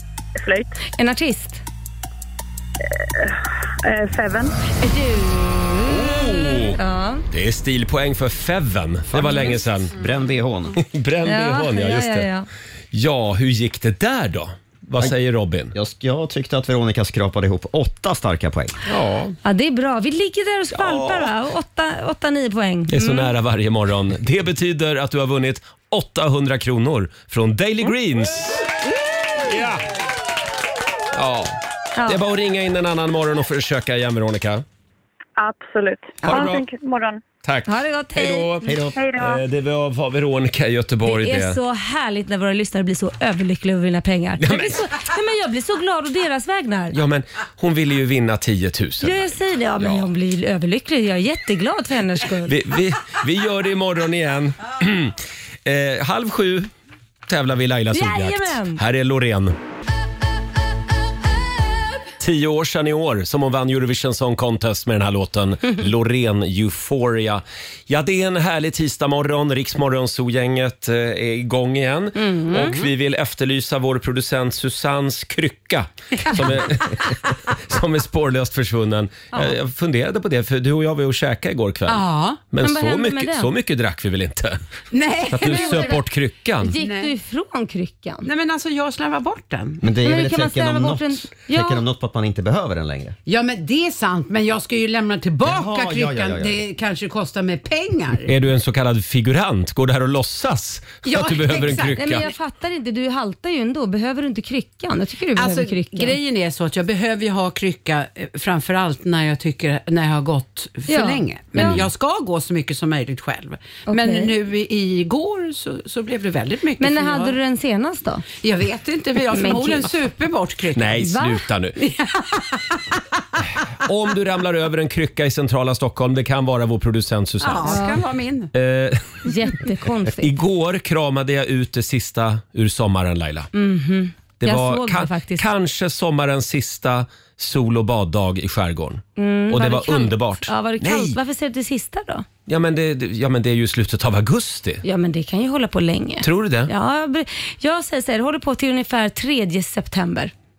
Flöjt. En artist? Eh, Seven. Oh, Ja. det är stilpoäng för Feven. Det var länge sedan. Bränn bhn. Bränn bhn, ja. Just det. ja. Ja, hur gick det där då? Vad säger Robin? Jag, jag tyckte att Veronica skrapade ihop åtta starka poäng. Ja, Ja, det är bra. Vi ligger där och skvalpar va? 8-9 poäng. det är så nära varje morgon. Det betyder att du har vunnit 800 kronor från Daily Mm. Greens. Ja. ja. Mm, Ja. Det är bara att ringa in en annan morgon och försöka igen, Veronica. Absolut. Ha det Ja, bra. tänk- morgon. Tack. Ha det gott, hej. Hej då. Hej då. Eh, Det var var Veronica i Göteborg Det det. är så härligt när våra lyssnare blir så överlyckliga över vinna pengar. Jag blir så, nej, men jag blir så glad å deras vägnar. Ja, men hon ville ju vinna 10 000. Ja, jag säger det. Ja, men Jag blir överlycklig. Jag är jätteglad för hennes skull. Vi, vi, vi gör det imorgon igen. eh, halv sju tävlar vi i Lailas ordjakt. Jajamän. Här är Loreen. Tio år sedan i år som hon vann Eurovision Song Contest med den här låten. Loreen Euphoria. Ja, det är en härlig tisdagmorgon. Riksmorgon-zoo-gänget eh, är igång igen. Och vi vill efterlysa vår producent Susannes krycka som är, som är spårlöst försvunnen. Jag, jag funderade på det, för du och jag var ju och käkade igår kväll. Ja. Men, Men vad så, hände med mycket, den? så mycket drack vi väl inte? Nej. Så att du söp bort kryckan? Gick Nej. du ifrån kryckan? Nej men alltså jag slarvar bort den. Men det är Men väl hur ett kan man tecken om, slarva något, bort en- Ja. tecken om något på att man inte behöver den längre. Ja men det är sant men jag ska ju lämna tillbaka Jaha, ja, kryckan. ja, ja, ja. Det kanske kostar mig pengar. Är du en så kallad figurant? Går du här och låtsas Ja, att du behöver exakt. en Nej, men krycka? jag fattar inte. Du haltar ju ändå. Behöver du inte kryckan? Jag tycker du behöver Alltså, kryckan. grejen är så att jag behöver ju ha krycka eh, framförallt när jag tycker när jag har gått för Ja. länge. Men Ja. jag ska gå så mycket som möjligt själv. Men Okej. nu i, igår så, så blev det väldigt mycket. men när för jag, hade du den senast då? jag vet inte, men jag har Men förmodligen gud. super bort kryckan. Nej, Va? sluta nu. Om du ramlar över en krycka i centrala Stockholm, det kan vara vår producent Susanne. Ja, det kan vara min. Eh, Jättekonstigt. igår kramade jag ut det sista ur sommaren, Laila. Det Mhm. Jag var såg det faktiskt. kanske sommarens sista sol och baddag i skärgården. och det var, Mm, kallt? underbart. Ja, var det kallt? Nej, Varför säger du det sista då? ja, men det, det- ja, men det är ju slutet av augusti. Ja, men det kan ju hålla på länge. Tror du det? Ja, jag br- jag säger så här, det håller på till ungefär 3 september.